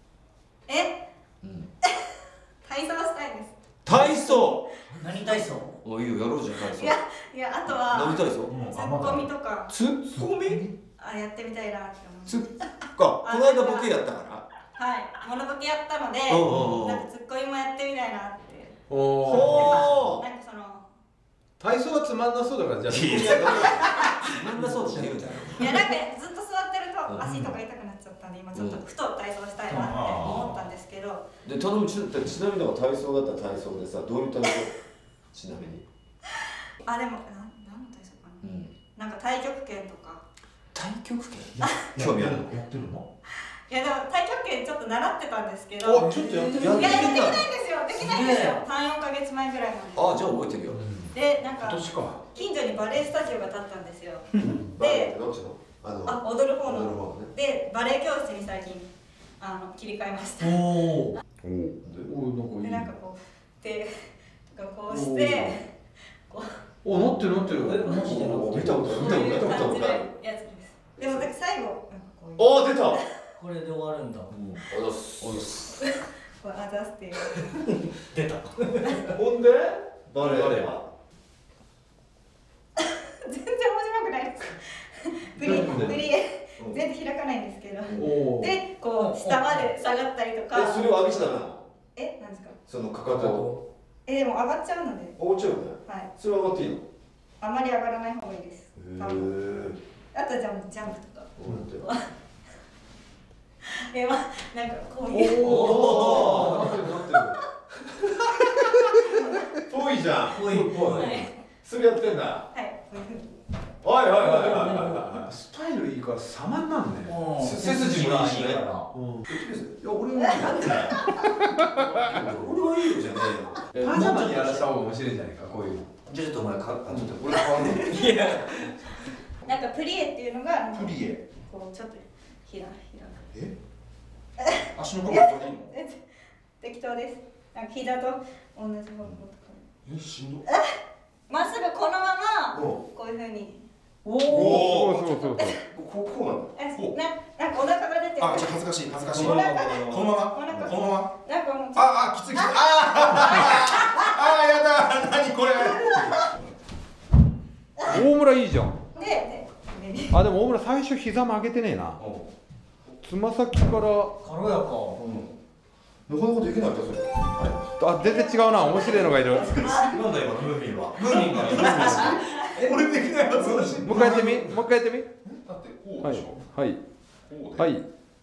え、うん。体操したいです。体操？何体操？おいいよやろうじゃん体操。いやいやあとは何体操？ツッコミとか。ツッコミ？あれやってみたいなって思ツうッかこの間ボケやったから。はい。モノボケやったのでなんかツッコミもやってみたいなって。おおほなんかその体操はつまんなそうだからじゃあ。いやなん。だそうって言うんだよいやなんか足とか痛くなっちゃったんで今ちょっとふと体操したいなって思ったんですけど。で頼むちちなみに体操だった？ら体操でさどういう体操？ちなみに。あでもな何の体操かな？うん。なんか太極拳とか。太極拳？興味ある？のやってるの？いやでも太極拳ちょっと習ってたんですけどおちょっとやってみやいややってきみたないんですよ。できないんですよ。34か月前ぐらいまあじゃあ覚えてるよ。ででなんか今年か。近所にバレエスタジオが建ったんですよ。であのあ踊る方の。踊る方のね。でバレエ教室に最近あの切り替えました。おおおおなんかいい。でなんかこう手とかこうしてお乗ってる乗ってる。えマジでなお見たことある見たこういうことある見たことあるやつです。でもなんか最後なんかこういう。おお出た。これで終わるんだ。おどっす。こうあざすっていう。出た。ほんで？バレエは全然面白くないですプリプリエ全然開かないんですけど。おおでこう下まで下がったりとか。えそれを上げちゃダメなの？えなんですか？そのかかと。をえでも上がっちゃうので。おちろんね。はい。それは上がっていいの？あまり上がらない方がいいです。多分。へあとジャンプジャンプと。か ええまあなんかこういう。おおなってるなってるぽいじゃん。ぽい。ぽい。はいそれやってんだ。はいはいはいはいはいはいいいから様になんね。うん。背筋もいいしね。からうん。いや俺はいいよ。なんでだよ俺はいいよじゃねえよ。パジャマにやらした方が面白いじゃないかこういうの。じゃあちょっとお前かあちょっと俺変わんねいや。なんかプリエっていうのがプリエ。こうちょっとひらひら。え？足の甲がここでいいの？え 適当です。なんか膝と同じ方向とかえ？しんど まっすぐこのままおこういうふうに。おおおそうそうそう。ここうなんだえお。ななんかお腹が出てる。あちょっと恥ずかしい恥ずかしい。このまま？お腹このまま？なんかもうああきついきつい。あああやだ何これ？大村いいじゃん。ででであでも大村最初膝曲げてねえな。つま先から。軽やか。なかなかできないんだそれあ全然違うな。面白いのがいる。なんだ今のムーミンは。ムーミンが 回やってみ？もう一回やってみ？だってこうはいでしょ？はい。こうで。はい。